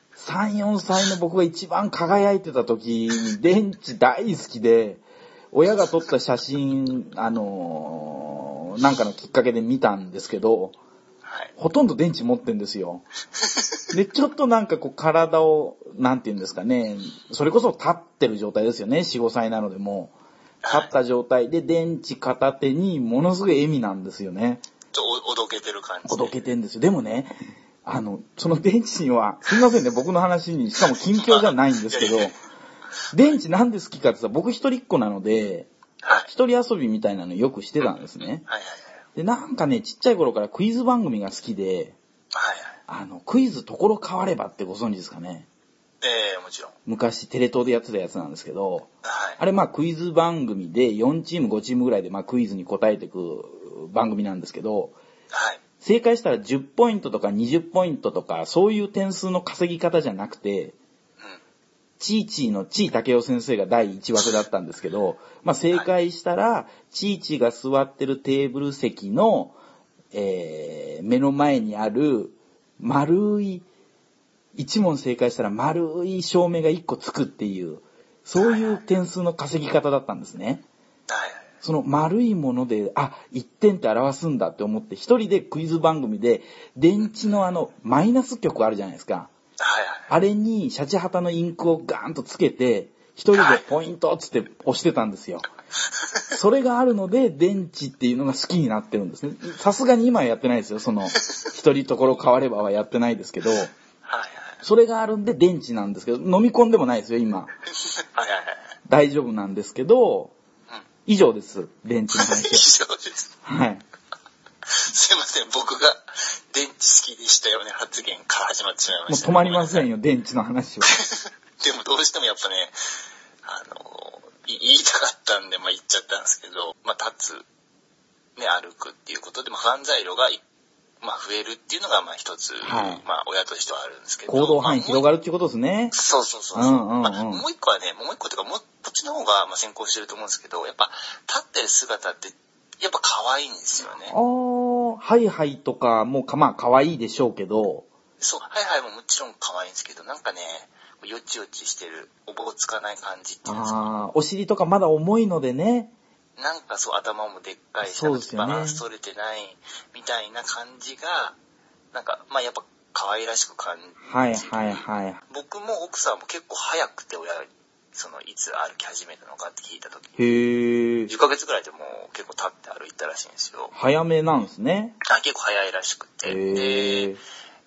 3、4歳の僕が一番輝いてた時に電池大好きで、親が撮った写真、あのーなんかのきっかけで見たんですけど、はい。ほとんど電池持ってんですよ。で、ちょっとなんかこう体を、なんて言うんですかね、それこそ立ってる状態ですよね、4、5歳なのでも。立った状態で電池片手にものすごい笑みなんですよね。ちょっとおおどけてる感じで。おどけてんですよ。でもね、あの、その電池には、すいませんね、僕の話に、しかも近況じゃないんですけど、電池なんで好きかって言ったら僕一人っ子なので、はい。一人遊びみたいなのよくしてたんですね。はいはいはい。で、なんかね、ちっちゃい頃からクイズ番組が好きで、はいあの、クイズところ変わればってご存知ですかねはい。えー、もちろん。昔テレ東でやってたやつなんですけど、はい。あれまあクイズ番組で4チーム5チームぐらいでまあクイズに答えていく番組なんですけど、はい。正解したら10ポイントとか20ポイントとかそういう点数の稼ぎ方じゃなくて、うん。チーチーのチー竹雄先生が第1枠だったんですけど、まあ正解したら、チーチーが座ってるテーブル席の、えー、目の前にある丸い、一問正解したら丸い照明が1個つくっていう、そういう点数の稼ぎ方だったんですね。はいはい。その丸いもので、あ、1点って表すんだって思って、一人でクイズ番組で、電池のあの、マイナス曲あるじゃないですか。はいはい。あれに、シャチハタのインクをガーンとつけて、一人でポイントっつって押してたんですよ。それがあるので、電池っていうのが好きになってるんですね。さすがに今はやってないですよ。その、一人ところ変わればはやってないですけど、はいそれがあるんで電池なんですけど、飲み込んでもないですよ、今。はい。はいはいはい。大丈夫なんですけど、うん。以上です。電池の話以は。上です。はい。すいません、僕が電池好きでしたよね発言から始まってしまいまもうした、止まりませんよ。よ、電池の話は。でもどうしてもやっぱね、あの、い言いたかったんで、まあ言っちゃったんですけど、まあ立つ、ね、歩くっていうことで、まあ犯罪量が、まあ増えるっていうのが、まあ一つ、はいまあ親としてはあるんですけど。行動範囲広がる。るっていうことですね。そうそうそううそう。んうんうんまあ、もう一個はね、もう一個というか、もうこっちの方がまあ先行してると思うんですけど、やっぱ立ってる姿って、やっぱ可愛いんですよねあ。ー、ハイハイとかもか、まあ、可愛いでしょうけど、そう、はいはいももちろん可愛いんですけど、なんかね、よちよちしてる、おぼつかない感じっていうんですか。あー、お尻とかまだ重いのでね、なんかそう、頭もでっかいし、そうですよねバランス取れてないみたいな感じが、なんか、まあやっぱ可愛らしく感じる。はいはいはい。僕も奥さんも結構早くて親、その、いつ歩き始めたのかって聞いた時へー10、ヶ月ぐらいでもう結構立って歩いたらしいんですよ。早めなんですね。あ結構早いらしくて。へでー、